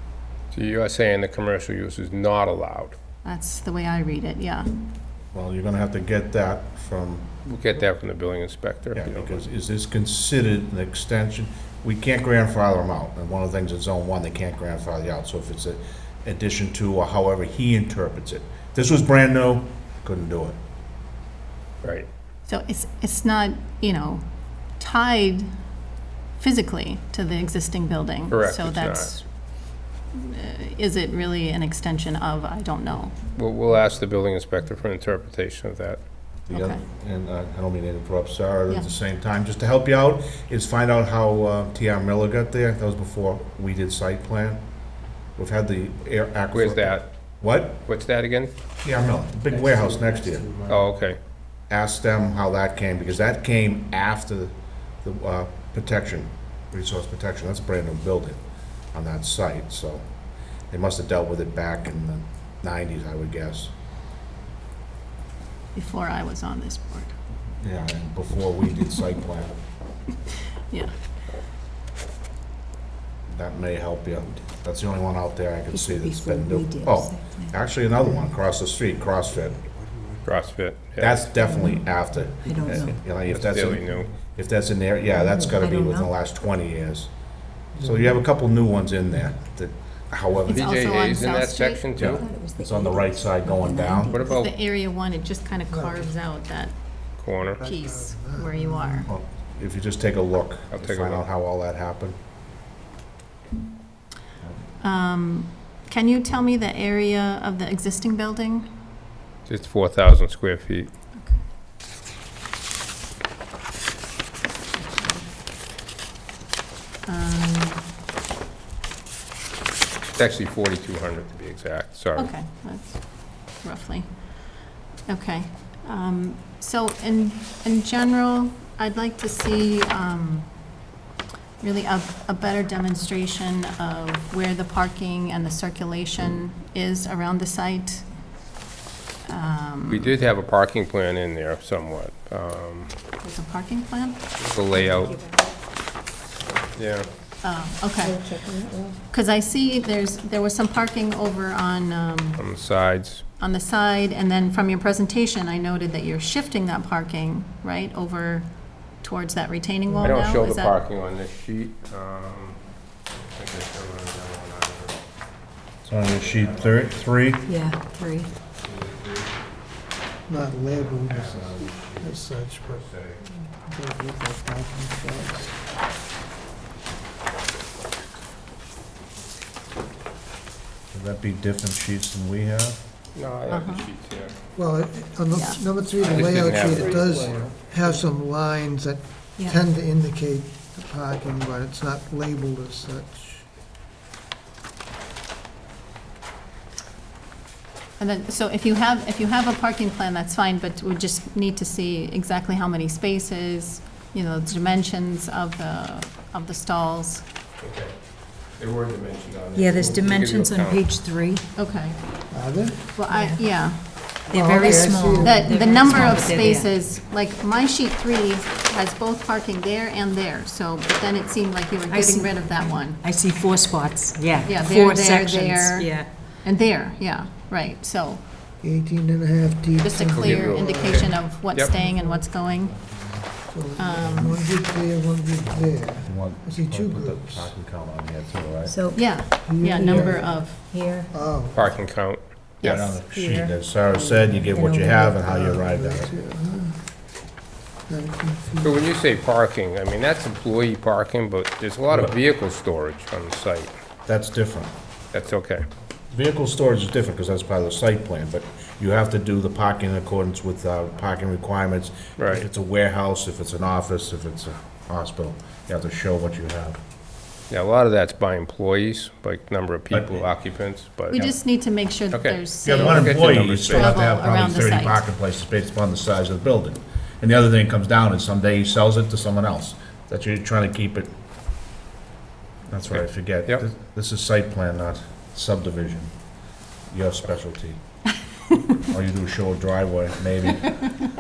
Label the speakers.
Speaker 1: So you are saying the commercial use is not allowed?
Speaker 2: That's the way I read it, yeah.
Speaker 3: Well, you're gonna have to get that from,
Speaker 1: We'll get that from the building inspector. if
Speaker 3: yeah,
Speaker 1: you don't mind.
Speaker 3: because is this considered an extension? We can't grandfather them out, and one of the things in zone one, they can't grandfather you out, so if it's an addition to, or however he interprets it. This was brand new, couldn't do it.
Speaker 1: Right.
Speaker 2: So it's, it's not, you know, tied physically to the existing building.
Speaker 1: Correct,
Speaker 2: So
Speaker 1: it's
Speaker 2: that's, uh, is it really an extension of, I don't know.
Speaker 1: We'll, we'll ask the building inspector for an interpretation of that.
Speaker 3: The other-
Speaker 2: Okay.
Speaker 3: And uh, I don't mean to interrupt Sarah
Speaker 2: Yeah.
Speaker 3: at the same time, just to help you out, is find out how uh, T.R. Miller got there. That was before we did site plan. We've had the air aquifer.
Speaker 1: Where's that?
Speaker 3: What?
Speaker 1: What's that again?
Speaker 3: T.R. Miller, big warehouse next to you.
Speaker 1: Oh, okay.
Speaker 3: ask them how that came, because that came after the uh, protection, resource protection, that's a brand-new building on that site, so they must have dealt with it back in the nineties, I would guess.
Speaker 2: Before I was on this board,
Speaker 3: Yeah, and before we did site plan,
Speaker 2: yeah.
Speaker 3: that may help you. That's the only one out there I can see that's been
Speaker 4: Before we
Speaker 3: new.
Speaker 4: did
Speaker 3: Oh,
Speaker 4: site plan.
Speaker 3: actually, another one across the street, CrossFit.
Speaker 1: CrossFit. yeah.
Speaker 3: That's definitely after.
Speaker 4: I don't know.
Speaker 3: You know,
Speaker 1: That's
Speaker 3: if that's,
Speaker 1: fairly
Speaker 3: in-
Speaker 1: new.
Speaker 3: if that's in there, yeah, that's gotta
Speaker 4: I
Speaker 3: be
Speaker 4: don't
Speaker 3: within the
Speaker 4: know.
Speaker 3: last twenty years. So you have a couple new ones in there that, however.
Speaker 2: It's also
Speaker 1: DJ
Speaker 2: on
Speaker 1: Hayes in
Speaker 2: South
Speaker 1: that
Speaker 2: Street?
Speaker 1: section
Speaker 4: I
Speaker 1: too?
Speaker 4: thought it was E.
Speaker 3: It's on the right side going down.
Speaker 1: What about
Speaker 2: The Area One, it just kind of carves out that
Speaker 1: corner?
Speaker 2: piece where you are.
Speaker 3: Well, If you just take a look,
Speaker 1: I'll
Speaker 3: to
Speaker 1: take a
Speaker 3: find out
Speaker 1: look.
Speaker 3: how all that happened.
Speaker 2: Um, Can you tell me the area of the existing building?
Speaker 1: It's 4,000 square feet.
Speaker 2: Um,
Speaker 1: It's actually 4,200 to be exact, sorry.
Speaker 2: Okay, that's roughly, okay. Um, So in, in general, I'd like to see um, really a, a better demonstration of where the parking and the circulation is around the site. Um,
Speaker 1: We did have a parking plan in there somewhat, um,
Speaker 2: There's a parking plan?
Speaker 1: the layout, yeah.
Speaker 2: Oh, okay, because I see there's, there was some parking over on, um,
Speaker 1: On the sides,
Speaker 2: on the side, and then from your presentation, I noted that you're shifting that parking, right, over towards that retaining wall
Speaker 1: I
Speaker 2: now?
Speaker 1: don't show
Speaker 2: Is
Speaker 1: the
Speaker 2: that-
Speaker 1: parking on this sheet. um, I guess I wrote it down on either.
Speaker 3: It's on your sheet thir- three.
Speaker 4: Yeah, three.
Speaker 5: not labeled as as such, but they look like parking spots.
Speaker 3: Would that be different sheets than we have?
Speaker 1: No, I have
Speaker 2: Uh-huh.
Speaker 1: the sheets here.
Speaker 5: Well, it- on the-
Speaker 2: Yeah.
Speaker 5: number three,
Speaker 1: I
Speaker 5: the
Speaker 1: just
Speaker 5: layout
Speaker 1: didn't have
Speaker 5: sheet,
Speaker 1: it.
Speaker 5: it does have some lines that
Speaker 4: Yeah.
Speaker 5: tend to indicate the parking, but it's not labeled as such.
Speaker 2: And then, so if you have, if you have a parking plan, that's fine, but we just need to see exactly how many spaces, you know, the dimensions of the, of the stalls.
Speaker 1: Okay. There were dimensions on there.
Speaker 4: Yeah, there's
Speaker 1: We'll give you a
Speaker 4: dimensions on
Speaker 1: count.
Speaker 4: page three.
Speaker 2: Okay,
Speaker 5: Are there?
Speaker 2: well, I, yeah,
Speaker 4: They're
Speaker 5: Oh,
Speaker 4: very
Speaker 5: okay, I see
Speaker 4: small.
Speaker 5: it.
Speaker 4: They're
Speaker 2: the, the
Speaker 4: very
Speaker 2: number
Speaker 4: small,
Speaker 2: of
Speaker 4: but they're there.
Speaker 2: spaces, like, my sheet three has both parking there and there, so, but then it seemed like you were
Speaker 4: I
Speaker 2: getting
Speaker 4: see.
Speaker 2: rid of that one.
Speaker 4: I see four spots, yeah.
Speaker 2: Yeah, there,
Speaker 4: Four
Speaker 2: there,
Speaker 4: sections,
Speaker 2: there.
Speaker 4: yeah.
Speaker 2: And there, yeah, right, so,
Speaker 5: 18 and a half deep.
Speaker 2: just a
Speaker 5: some-
Speaker 2: clear
Speaker 1: Okay.
Speaker 2: indication of what's
Speaker 1: Yep.
Speaker 2: staying and what's going.
Speaker 5: One
Speaker 2: Um,
Speaker 5: group there, one group there.
Speaker 3: You want-
Speaker 5: I see two
Speaker 3: put the
Speaker 5: groups.
Speaker 3: Parking count on there too, right?
Speaker 4: So
Speaker 2: Yeah, yeah, number of,
Speaker 4: here,
Speaker 5: Oh.
Speaker 1: Parking count.
Speaker 3: Right
Speaker 2: yes.
Speaker 3: on the sheet,
Speaker 4: Here.
Speaker 3: as Sarah said, you get what you have and how you arrived at
Speaker 5: that's
Speaker 3: it.
Speaker 5: it, huh? Nineteen feet.
Speaker 1: So when you say parking, I mean, that's employee parking, but there's a lot of vehicle storage on the site.
Speaker 3: That's different.
Speaker 1: That's okay.
Speaker 3: Vehicle storage is different because that's part of the site plan, but you have to do the parking in accordance with uh, parking requirements.
Speaker 1: Right.
Speaker 3: If it's a warehouse, if it's an office, if it's a hospital, you have to show what you have.
Speaker 1: Yeah, a lot of that's by employees, like number of people,
Speaker 3: But-
Speaker 1: occupants, but.
Speaker 2: We just need to make sure that
Speaker 1: Okay.
Speaker 2: there's
Speaker 3: If you have
Speaker 2: safe.
Speaker 3: one
Speaker 1: Get the
Speaker 3: employee, you
Speaker 1: numbers
Speaker 3: still have to have
Speaker 2: Level around
Speaker 3: probably
Speaker 2: the
Speaker 3: thirty
Speaker 2: site.
Speaker 3: parking places based upon the size of the building. And the other thing comes down is someday he sells it to someone else, that you're trying to keep it. That's what I forget.
Speaker 1: Yep.
Speaker 3: This- This is site plan, not subdivision, your specialty. All you do is show a driveway, maybe.